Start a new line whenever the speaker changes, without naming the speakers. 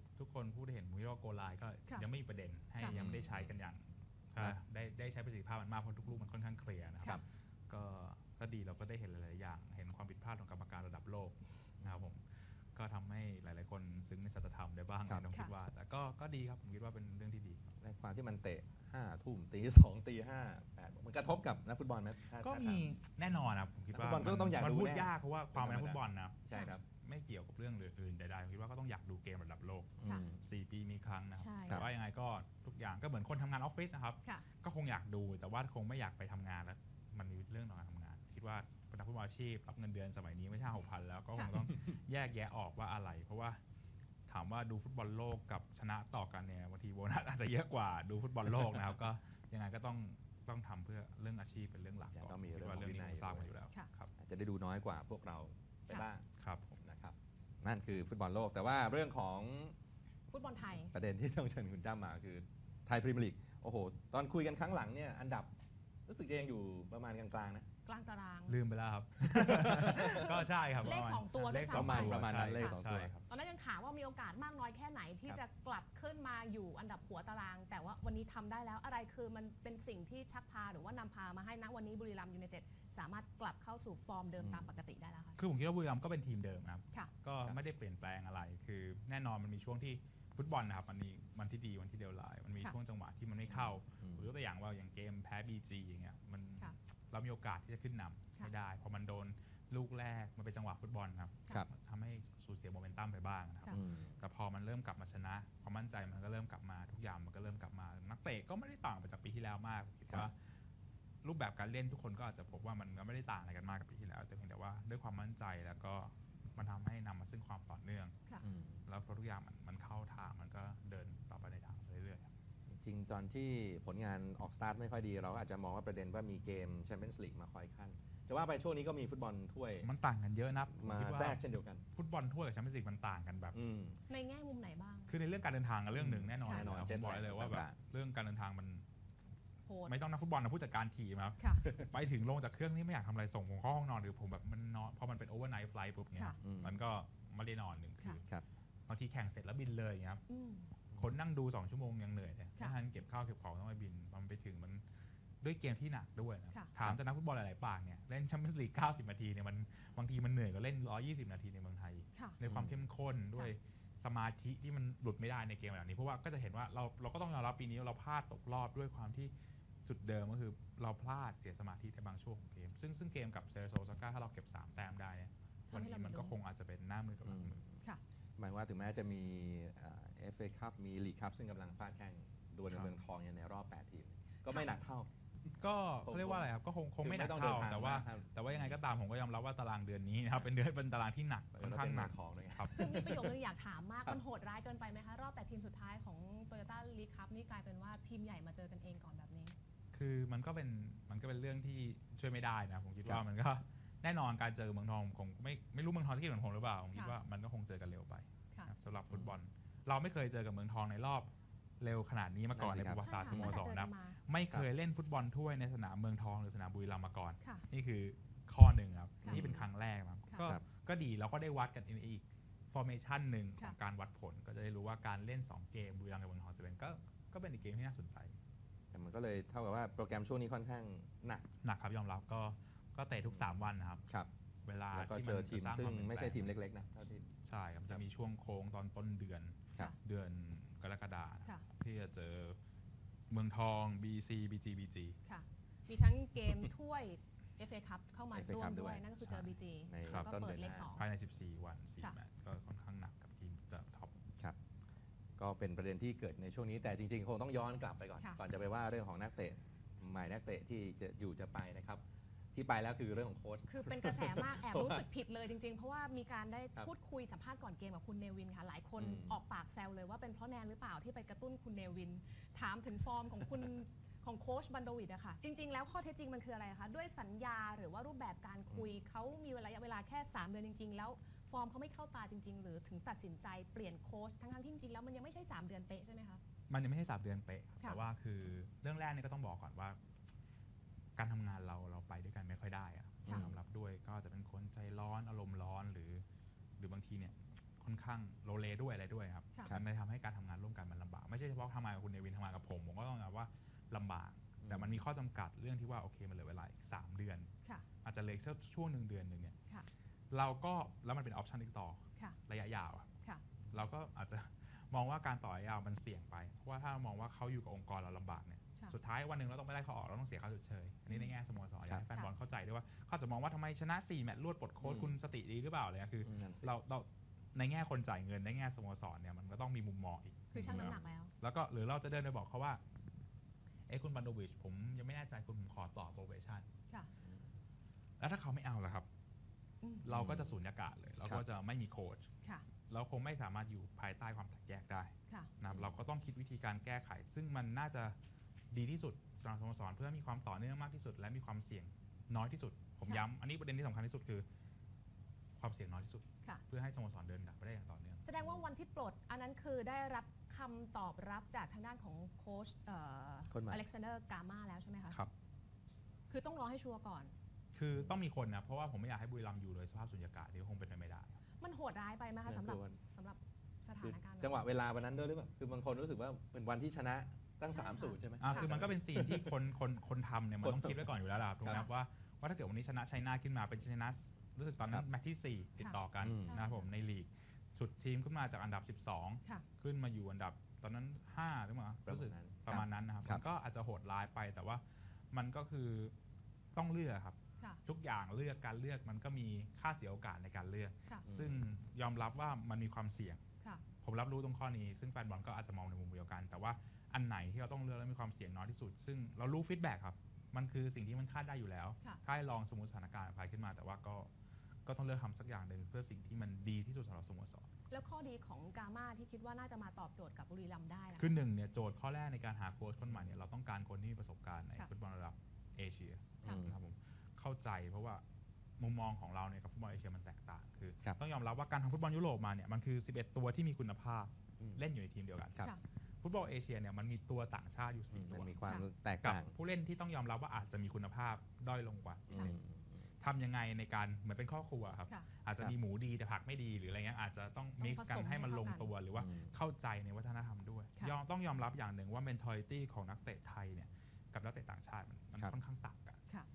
ทุกคนพูดเห็นผมคิดว่าโกไลน์ก็
ค่ะ
ยังไม่มีประเด็นให้
ค่ะ
ยังไม่ได้ใช้กันอย่าง
ครับ
อ่าได้ได้ใช้ประสิทธิภาพมันมากเพราะทุกลูกมันค่อนข้างเคลียร์นะค
ครั
รับบก็ก็ดีเราก็ได้เห็นหลาย ๆ อย่าง เห็นความผิดพลาดของกรรมการระดับโลกนะครับผมก็ทำให้หลาย ๆ คนซึ้งในสัจธรรมได้บ้าง
ครับ
นะผมคิดว่า แต่ก็ก็ดีครับผมคิดว่าเป็นเรื่องที่ดี
ในความที่มันเตะห้าทุ่มตีสองตีห้าแปดมันกระทบกับนักฟุตบอลไหมถ้า
ก็
ถ้า
มี
ถา
แน่นอนนะผมคิดว่า
นักฟุตบอลก็ต้องอยาก
มัน
ดู
พูด
แน่
ยากเพราะว่าความเป็นนักฟุตบอลนะ
ใช่ครับ
ไม่เกี่ยวกับเรื่องอื่นๆใดๆผมคิดว่าก็ต้องอยากดูเกมระดับโลก
ค่ะ
อืม
4ปีมีครั้งนะครับ
ใช่
แต่ว่ายังไงก็ทุกอย่างก็เหมือนคนทำงานออฟฟิศนะครับ
ค่ะ
ก็คงอยากดูแต่ว่าคงไม่อยากไปทำงานแล้ว มันมีเรื่องของการทำงาน คิดว่าเป็นนักฟุตบอลอาชีพรับเงินเดือนสมัยนี้ไม่ใช่หกพันแล้วก็คง
ค่ะ
ต้องแยกแยะออกว่าอะไร เพราะว่า ถามว่าดูฟุตบอลโลกกับชนะต่อกันเนี่ยบางทีโบนัสอาจจะเยอะกว่าดูฟุตบอลโลกนะครับ ก็ยังไงก็ต้องต้องทำเพื่อเรื่องอาชีพเป็นเรื่องหลัก
จะ
ก่อน
ต้องมี
คิดว่า
เรื่
เรื่
อ
องง
ของวินัย
นี้ผมทราบมาอยู่แล้ว
ค่ะ
ครับ
อาจจะได้ดูน้อยกว่าพวกเราไป
ค่ะ
บ้าง
ครับ
นะครับ นั่นคือฟุตบอลโลกแต่ว่าเรื่องของ
ฟุตบอลไทย
ประเด็นที่ต้องเชิญคุณจ้ำมาคือไทยพรีเมียร์ลีกโอ้โห ตอนคุยกันครั้งหลังเนี่ยอันดับรู้สึกจะยังอยู่ประมาณกลางๆนะ
ก ลางตาราง
ลืมไปแล้วครับ ก็ใช่ครับ
เลข
ปาณ
สองตัวด้วย
เลข
ซ้ำ
สอง
ประมาณ
ตัว
ประมาณนั้น
ใช่
เลขสองตัว
ใช่ครับ
ตอนนั้นยังถามว่ามีโอกาสมากน้อยแค่ไหนที่
ครับ
จะกลับขึ้นมาอยู่อันดับหัวตาราง แต่ว่าวันนี้ทำได้แล้วอะไรคือมันเป็นสิ่งที่ชักพาหรือว่านำพามาให้นักวันนี้บุรีรัมย์ยูไนเต็ดสามารถกลับเข้าสู่ฟอร์มเดิม
อืม
ตามปกติได้แล้วค่ะ
คือผมคิดว่าบุรีรัมย์ก็เป็นทีมเดิมนะครับ
ค่ะ
ก็ไม่ได้เปลี่ยนแปลงอะไร คือแน่นอนมันมีช่วงที่ฟุตบอลนะครับมันมีวันที่ดีวันที่เลวร้ายมันมี
ค่ะ
ช่วงจังหวะที่มันไม่เข้า
อืม
ผมยกตัวอย่างว่าอย่างเกมแพ้บีจีอย่างเงี้ยมัน
ค่ะ
เรามีโอกาสที่จะขึ้นนำ
ค่ะ
ไม่ได้พอมันโดนลูกแรกมันเป็นจังหวะฟุตบอลครับ
ครับ
ทำให้สูญเสียโมเมนตัมไปบ้างนะครับ
ค่ะ
อืม
แต่พอมันเริ่มกลับมาชนะความมั่นใจมันก็เริ่มกลับมาทุกอย่างมันก็เริ่มกลับมา นักเตะก็ไม่ได้ต่างไปจากปีที่แล้วมากคิด
ครับ
ว่ารูปแบบการเล่นทุกคนก็อาจจะพบว่ามันก็ไม่ได้ต่างอะไรกันมากกับปีที่แล้ว แต่เพียงแต่ว่าด้วยความมั่นใจแล้วก็มันทำให้นำมาซึ่งความต่อเนื่อง
ค่ะ
อืม
แล้วพอทุกอย่างมันมันเข้าทางมันก็เดินต่อไปในทางไปเรื่อยๆครับ
จริงๆตอนที่ผลงานออกสตาร์ทไม่ค่อยดีเราก็อาจจะมองว่าประเด็นว่ามีเกมแชมเปี้ยนส์ลีกมาคอยขั้นแต่ว่าไปช่วงนี้ก็มีฟุตบอลถ้วย
มันต่างกันเยอะนะ
มา
คิดว่
แทรกเช่นเดียวกัน
ฟุตบอลถ้วยกับแชมเปี้ยนส์ลีกมันต่างกันแบบ
อืม
ในแง่มุมไหนบ้าง
คือในเรื่องการเดินทางกับเรื่องหนึ่งแน่นอน
แน่นอน
ผม
เจ็ต
บอกได้เลยว่าแบบ
ต่าง
เรื่องการเดินทางมัน
โหด
ไม่ต้องนักฟุตบอลนะผู้จัดการทีมครับ
ค่ะ
ไปถึงลงจากเครื่องนี่ไม่อยากทำอะไรส่งผมเข้าห้องนอนหรือผมแบบมันนอนพอมันเป็นโอเวอร์ไนท์ไฟล์ปุ๊บเนี่ย
ค่ะ
อืม
มันก็ไม่ได้นอนหนึ่งคื
ค่ะ
น
ครับ
บางทีแข่งเสร็จแล้วบินเลยอย่างเงี้ยครับ
อืม
คนนั่งดูสองชั่วโมงยังเหนื่อยเลย
ค่ะ
ถ้าทันเก็บข้าวเก็บของต้องไปบินมันไปถึงมันด้วยเกมที่หนักด้วยนะ
ค่ะ
ถามแต่นักฟุตบอลหลายๆปากเนี่ยเล่นแชมเปี้ยนส์ลีก90 นาทีเนี่ยมันบางทีมันเหนื่อยกว่าเล่น 120 นาทีในเมืองไทย
ค่ะ
ในความเข้มข้นด้วยสมาธิที่มันหลุดไม่ได้ในเกมแบบนี้ เพราะว่าก็จะเห็นว่าเราเราก็ต้องยอมรับปีนี้เราพลาดตกรอบด้วยความที่จุดเดิมก็คือเราพลาดเสียสมาธิในบางช่วงของเกม ซึ่งซึ่งเกมกับเซโซซาก้าถ้าเราเก็บ 3 แต้มได้เนี่ย
ทำ
วัน
ให้
นี้
เรา
มัน
มี
ก็
ลุ้น
คงอาจจะเป็นหน้ามือกับหลังมือ
ค่ะ
หมายว่าถึงแม้จะมีเอฟเอคัพมีลีกคัพซึ่งกำลังฟาดแข่งดวลใน
ครับ
เมืองทองเนี่ยในรอบ 8 ทีม ก็ไม่หนักเท่า
ก็
คง
เขาเรียกว่าอะไรครับก็คงคงไม่หนัก
คือไม่ต้องเดิ
เท่าน
ทาง
แต่ว่า
มากครับ
แต่ว่ายังไงก็ตามผมก็ยอมรับว่าตารางเดือนนี้นะครับเป็นเดือนเป็นตารางที่หนักค่อนข้างหนัก
ของด้วยไง
ครับ
คือมีประโยคนึงอยากถามมาก
ครับ
มันโหดร้ายเกินไปไหมคะรอบแปดทีมสุดท้ายของโตโยต้าลีคัพนี่กลายเป็นว่าทีมใหญ่มาเจอกันเองก่อนแบบนี้
คือมันก็เป็นมันก็เป็นเรื่องที่ช่วยไม่ได้นะผมคิด
ครั
ว่า
บ
มันก็ แน่นอนการเจอเมืองทองคงไม่ไม่รู้เมืองทองที่คิดเหมือนผมหรือเปล่าผมคิด
ค่ะ
ว่ามันก็คงเจอกันเร็วไป
ค่ะ
ครับสำหรับฟุตบอล เราไม่เคยเจอกับเมืองทองในรอบเร็วขนาดนี้มาก่อน
นั่
ใน
นสิ
ประวัติศาสตร์สโมสร
ใช่
นะ
ค่ะตั้งแต่เจอกันมา
ไม่เคยเล่นฟุตบอลถ้วยในสนามเมืองทองหรือสนามบุรีรัมย์มาก่อน
ค่ะ
นี่คือข้อหนึ่งครับ
ค่ะ
นี่เป็นครั้งแรกครับ
ค่ะ
ก็
ครับ
ก็ดีเราก็ได้วัดกันอีก formation หนึ่งข
ค่ะ
องการวัดผล ก็จะได้รู้ว่าการเล่น2เกมบุรีรัมย์กับเมืองทองจะเป็นก็ก็เป็นอีกเกมที่น่าสนใจ
แต่มันก็เลยเท่ากับว่าโปรแกรมช่วงนี้ค่อนข้างหนัก
หนักครับยอมรับก็ ก็เตะทุก 3 วันนะครับ
ครับ
เวลา
แล้วก็
ที่
เจอทีม
จะสร้า
ซึ่ง
ควาปลี่ยน
ไม่ใช่
แปล
ทีมเล็กๆนะเท่าที่
ใช่ครับจะมีช่วงโค้งตอนต้นเดือน
ครับ
เดือนกรกฎาคม
ค่ะ
ที่จะเจอเมืองทอง BC BG BG
ค่ะ มีทั้งเกมถ้วย FA คัพเข้ามา
FA
ร่วม
Cup
ด้ว
ด้วยย
นั่นก็คือเจอ
ใช่
BG
ใน
แล้วก็
ต้น
เปิ
เดื
ด
อน
เลข
หน้า
สอง
ภายใน 14 วัน
ค่ะ
4แมตช์ก็ค่อนข้างหนักกับทีมระดับท็อป
ครับ ก็เป็นประเด็นที่เกิดในช่วงนี้แต่จริงๆ คงต้องย้อนกลับไปก่อน
ค่ะ
ก่อนจะไปว่าเรื่องของนักเตะใหม่นักเตะที่จะอยู่จะไปนะครับ ที่ไปแล้วคือเรื่องของโค้ช
คือเป็นกระแสมากแอบ
เพราะ
รู้
ว่า
สึกผิดเลยจริงๆ เพราะว่ามีการได้
ครับ
พูดคุยสัมภาษณ์ก่อนเกมกับคุณเนวินค่ะ หลายคน
อืม
ออกปากแซวเลยว่าเป็นเพราะแนนหรือเปล่าที่ไปกระตุ้นคุณเนวิน ถามถึงฟอร์มของคุณ ของโค้ชบันโดวิดอะค่ะ จริง ๆ แล้วข้อเท็จจริงมันคืออะไรคะ ด้วยสัญญาหรือว่ารูปแบบการคุยเขามีระยะเวลาแค่ 3 เดือนจริง ๆ แล้วฟอร์มเขาไม่เข้าตาจริง ๆ หรือถึงตัดสินใจเปลี่ยนโค้ชทั้งๆที่จริงๆแล้วมันยังไม่ใช่ 3 เดือนเป๊ะใช่ไหมคะ
มันยังไม่ใช่สามเดือนเป๊ะครับ
ค่ะ
แต่ว่าคือเรื่องแรกเนี่ยก็ต้องบอกก่อนว่า การทำงานเราเราไปด้วยกันไม่ค่อยได้อะ
ค่ะ
ยอมรับด้วยก็จะเป็นคนใจร้อนอารมณ์ร้อนหรือ หรือบางทีเนี่ยค่อนข้างโลเลด้วยอะไรด้วยครับ
ค่ะ
มันเลยทำให้การทำงานร่วมกันมันลำบากไม่ใช่เฉพาะทำงานกับคุณเนวินทำงานกับผมผมก็ต้องยอมรับว่าลำบากแต่มันมีข้อจำกัดเรื่องที่ว่าโอเคมันเหลือเวลาอีกสามเดือน
ค่ะ
อาจจะเหลืออกสักช่วงหนึ่งเดือนหนึ่งเนี่ย
ค่ะ
เราก็แล้วมันเป็นออปชันอีกต่อ
ค่ะ
ระยะยาวอะ
ค่ะ
เราก็อาจจะ มองว่าการต่อระยะยาวมันเสี่ยงไปเพราะว่าถ้ามองว่าเขาอยู่กับองค์กรเราลำบากเนี่ย
ค่ะ
สุดท้ายวันหนึ่งเราต้องไม่ได้เขาออกเราต้องเสียค่าชดเชยอันนี้ในแง่สโมสรอยากให้แฟน
ค่ะ
บอลเข้าใจด้วยว่าเขาจะมองว่าทำไมชนะ4แมตช์รวดปลดโค้ช
อืม
คุณสติดีหรือเปล่าเลยคือ
อืมนั่นสิ
เราเราในแง่คนจ่ายเงินในแง่สโมสรเนี่ยมันก็ต้องมีมุมมองอีก
คือชั่งน้ำหนักแล้ว
แล้วก็หรือเราจะเดินไปบอกเขาว่าเอ้คุณบันโดวิชผมยังไม่แน่ใจคุณผมขอต่อโปรเบชั่น
ค่ะ
แล้วถ้าเขาไม่เอาล่ะครับ
อืม
เราก็จะสูญญากาศเลย เรา
ครั
ก็
บ
จะไม่มีโค้ช
ค่ะ
เราคงไม่สามารถอยู่ภายใต้ความแตกแยกได้
ค่ะ
นะครับ
อืม
เราก็ต้องคิดวิธีการแก้ไข ซึ่งมันน่าจะ ดีที่สุดสำหรับสโมสรเพื่อมีความต่อเนื่องมากที่สุด และมีความเสี่ยงน้อยที่สุด ผม
ค่ะ
ย้ำอันนี้ประเด็นที่สำคัญที่สุดคือ ความเสี่ยงน้อยที่สุด
ค่ะ
เพื่อให้สโมสรเดินดับไปได้อย่างต่อเนื่อง
แสดงว่าวันที่ปลด อันนั้นคือได้รับคำตอบรับจากทางด้านของโค้ชเอ่อ
คนใหม่
อเล็กซานเดอร์กามาแล้วใช่ไหมคะ
ครับ
คือต้องรอให้ชัวร์ก่อน
คือต้องมีคนนะเพราะว่าผมไม่อยากให้บุรีรัมย์อยู่เลยสภาพสุญญากาศนี่คงเป็นไปไม่ได้
มันโหดร้ายไปไหมคะ
เออ
สำหรับ
คือวัน
สำหรับสถา
คือน
การณ์
จังหวะเวลาวันนั้นด้วยหรือเปล่าคือบางคนรู้สึกว่าเป็นวันที่ชนะ ตั้ง
ใช่
สาม
ค่ะ
ศูนย์ใช่ไหม
อ่าคือมันก็เป็นซีนที่คนคนคนทำเนี่ยมันต้องคิดไว้ก่อนอยู่แล้วล่ะถูกไหมค
ครั
รับบว่าว่าถ้าเกิดวันนี้ชนะชัยนาทขึ้นมาเป็นชนะรู้สึกตอนนั้
ครั
น
บ
แมตช์ที่ 4 ติดต่อกัน
อืม
นะครับผมในลีกฉุดทีมขึ้นมาจากอันดับ
ค่ะ
12 ขึ้นมาอยู่อันดับตอนนั้น5หรือเปล่า
ประ
รู้
มา
สึ
ณ
ก
นั้น
ประมาณนั้นนะครับ
ครับ
มันก็อาจจะโหดร้ายไปแต่ว่ามันก็คือต้องเลือกครับ
ค่ะ
ทุกอย่างเลือกการเลือกมันก็มีค่าเสียโอกาสในการเลือก
ค่ะ
ซึ่งยอมรับว่ามันมีความเสี่ยง
ค่ะ
ผมรับรู้ตรงข้อนี้ ซึ่งแฟนบอลก็อาจจะมองในมุมเดียวกัน แต่ว่า อันไหนที่เราต้องเลือกและมีความเสี่ยงน้อยที่สุด ซึ่งเรารู้ฟีดแบ็กครับ มันคือสิ่งที่มันคาดได้อยู่แล้ว
ค่ะ
ถ้าให้ลองสมมติสถานการณ์ภัยขึ้นมา แต่ว่าก็ก็ต้องเลือกทำสักอย่างหนึ่งเพื่อสิ่งที่มันดีที่สุดสำหรับสโมสร
แล้วข้อดีของกามาที่คิดว่าน่าจะมาตอบโจทย์กับบุรีรัมย์ได้ล่ะ
คือหนึ่งเนี่ยโจทย์ข้อแรกในการหาโค้ชคนใหม่เนี่ยเราต้องการคนที่มีประสบการณ์ใน
ค่ะ
ฟุตบอลระดับเอเชีย
ค่ะ
นะครับผมเข้าใจเพราะว่ามุมมองของเราเนี่ยกับฟุตบอลเอเชียมันแตกต่างคือ
ครับ
ต้องยอมรับว่าการทำฟุตบอลยุโรปมาเนี่ยมันคือ 11 ตัวที่มีคุณภาพ
อืม
เล่นอยู่ในทีมเดียวกัน
ครับ
ค่ะ
ฟุตบอลเอเชียเนี่ยมันมีตัวต่างชาติอยู่
อื
สี่
ม
ตั
มัน
ว
มีความ
ค่ะ
แตก
กับ
ต่าง
ผู้เล่นที่ต้องยอมรับว่าอาจจะมีคุณภาพด้อยลงกว่า
อืม
ทำยังไงในการเหมือนเป็นครอบครัวครับ
ค่ะ
อาจจะ
ครับ
มีหมูดีแต่ผักไม่ดีหรืออะไรเงี้ยอาจจะต้อง
ต้อง
มิก
ผ
ซ์
ส
กัน
ม
ให้มัน
ให้
ล
เข้างกัน
ตัวหรือว่า
อืม
เข้าใจในวัฒนธรรมด้วย
ค่ะ
ยอมต้องยอมรับอย่างหนึ่งว่า mentality ของนักเตะไทยเนี่ยกับนักเตะต่างชาติมันมัน
ครับ
ค่อนข้างต่างกัน
ค่ะ